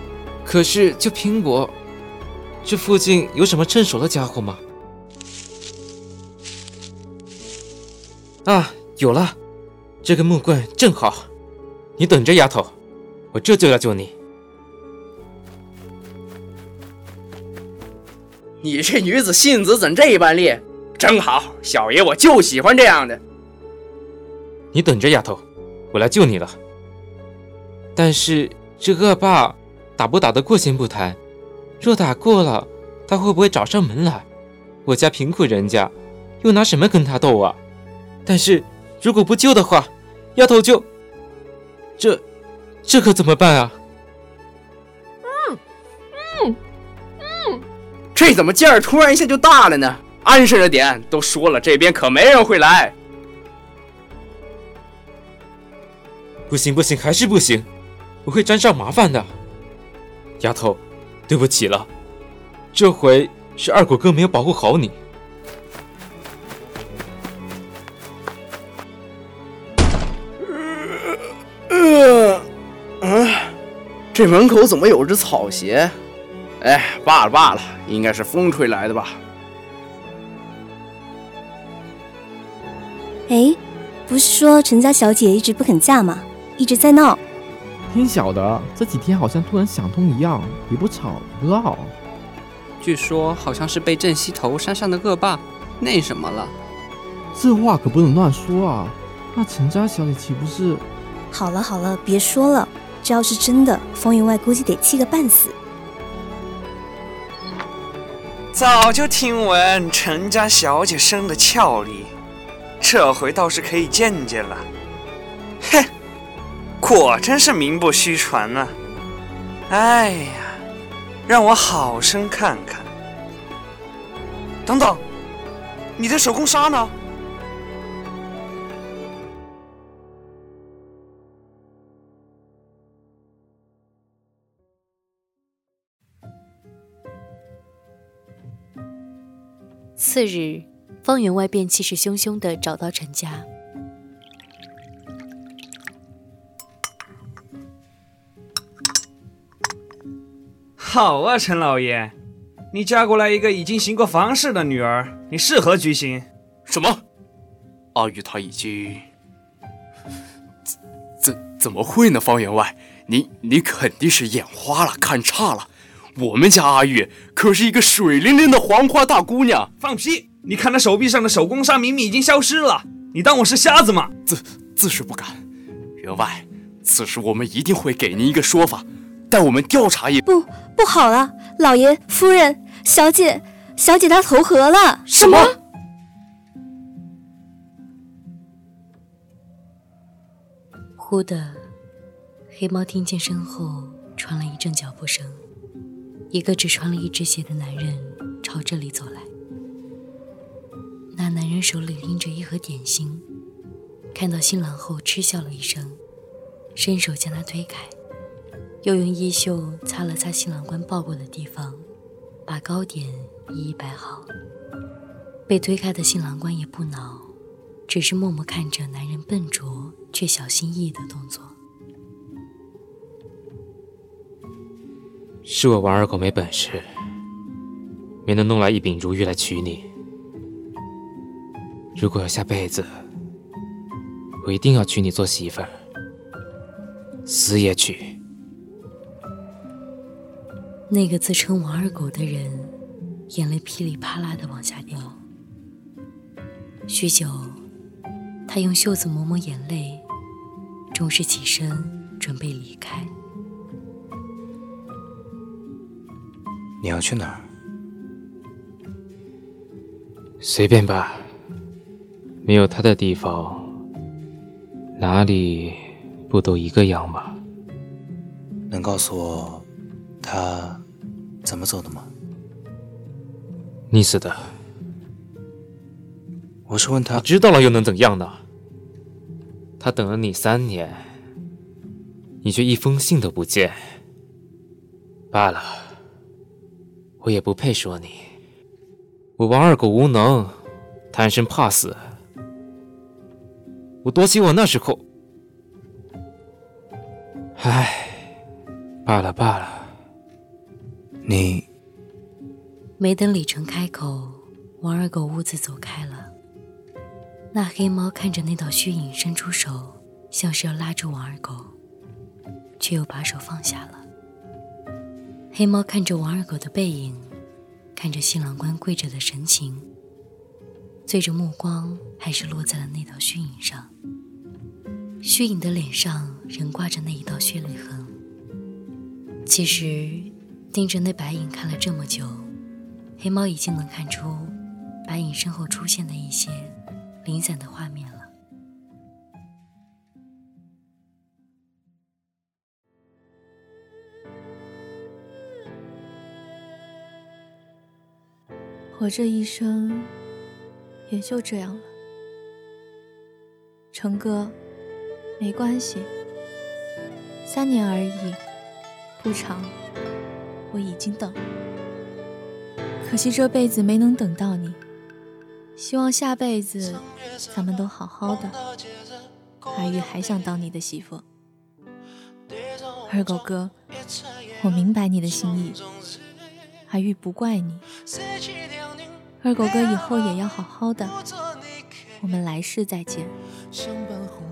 可是救苹果，这附近有什么趁手的家伙吗？啊，有了。这根木棍正好，你等着，丫头，我这就要救你。你这女子性子怎这般烈？真好，小爷我就喜欢这样的。你等着，丫头，我来救你了。但是这恶霸打不打得过先不谈，若打过了，他会不会找上门来？我家贫苦人家，又拿什么跟他斗啊？但是如果不救的话，丫头就，这，这可怎么办啊？嗯，嗯，嗯，这怎么劲儿突然一下就大了呢？安生着点，都说了，这边可没人会来。不行不行，还是不行，我会沾上麻烦的。丫头，对不起了，这回是二狗哥没有保护好你。这门口怎么有只草鞋？哎，罢了罢了，应该是风吹来的吧。哎，不是说陈家小姐一直不肯嫁吗？一直在闹。听小的，这几天好像突然想通一样，也不吵也不闹。据说好像是被镇西头山上的恶霸那什么了。这话可不能乱说啊！那陈家小姐岂不是……好了好了，别说了。这要是真的，方员外估计得气个半死。早就听闻陈家小姐生的俏丽，这回倒是可以见见了。嘿，果真是名不虚传呢。哎呀，让我好生看看。等等，你的手工纱呢？次日，方员外便气势汹汹地找到陈家。好啊，陈老爷，你嫁过来一个已经行过房事的女儿，你是何居心。什么？阿玉她已经……怎怎怎么会呢？方员外，你你肯定是眼花了，看差了。我们家阿玉可是一个水灵灵的黄花大姑娘。放屁！你看他手臂上的手工纱明明已经消失了，你当我是瞎子吗？自自是不敢。员外，此事我们一定会给您一个说法。待我们调查一不不好了，老爷、夫人、小姐，小姐她投河了！什么？忽的，黑猫听见身后传来一阵脚步声，一个只穿了一只鞋的男人朝这里走来。那男人手里拎着一盒点心，看到新郎后嗤笑了一声，伸手将他推开。又用衣袖擦了擦新郎官抱过的地方，把糕点一一摆好。被推开的新郎官也不恼，只是默默看着男人笨拙却小心翼翼的动作。是我王二狗没本事，没能弄来一柄如玉来娶你。如果有下辈子，我一定要娶你做媳妇儿，死也娶。那个自称王二狗的人，眼泪噼里啪啦的往下掉。许久，他用袖子抹抹眼泪，终是起身准备离开。你要去哪儿？随便吧，没有他的地方，哪里不都一个样吗？能告诉我？他怎么走的吗？溺死的。我是问他，知道了又能怎样呢？他等了你三年，你却一封信都不见。罢了，我也不配说你。我王二狗无能，贪生怕死。我多希望那时候……唉，罢了罢了。你没等李成开口，王二狗兀自走开了。那黑猫看着那道虚影，伸出手，像是要拉住王二狗，却又把手放下了。黑猫看着王二狗的背影，看着新郎官跪着的神情，最着目光还是落在了那道虚影上。虚影的脸上仍挂着那一道血泪痕。其实。盯着那白影看了这么久，黑猫已经能看出白影身后出现的一些零散的画面了。我这一生也就这样了，成哥，没关系，三年而已，不长。我已经等，可惜这辈子没能等到你。希望下辈子咱们都好好的。阿玉还想当你的媳妇。二狗哥，我明白你的心意，阿玉不怪你。二狗哥以后也要好好的，我们来世再见。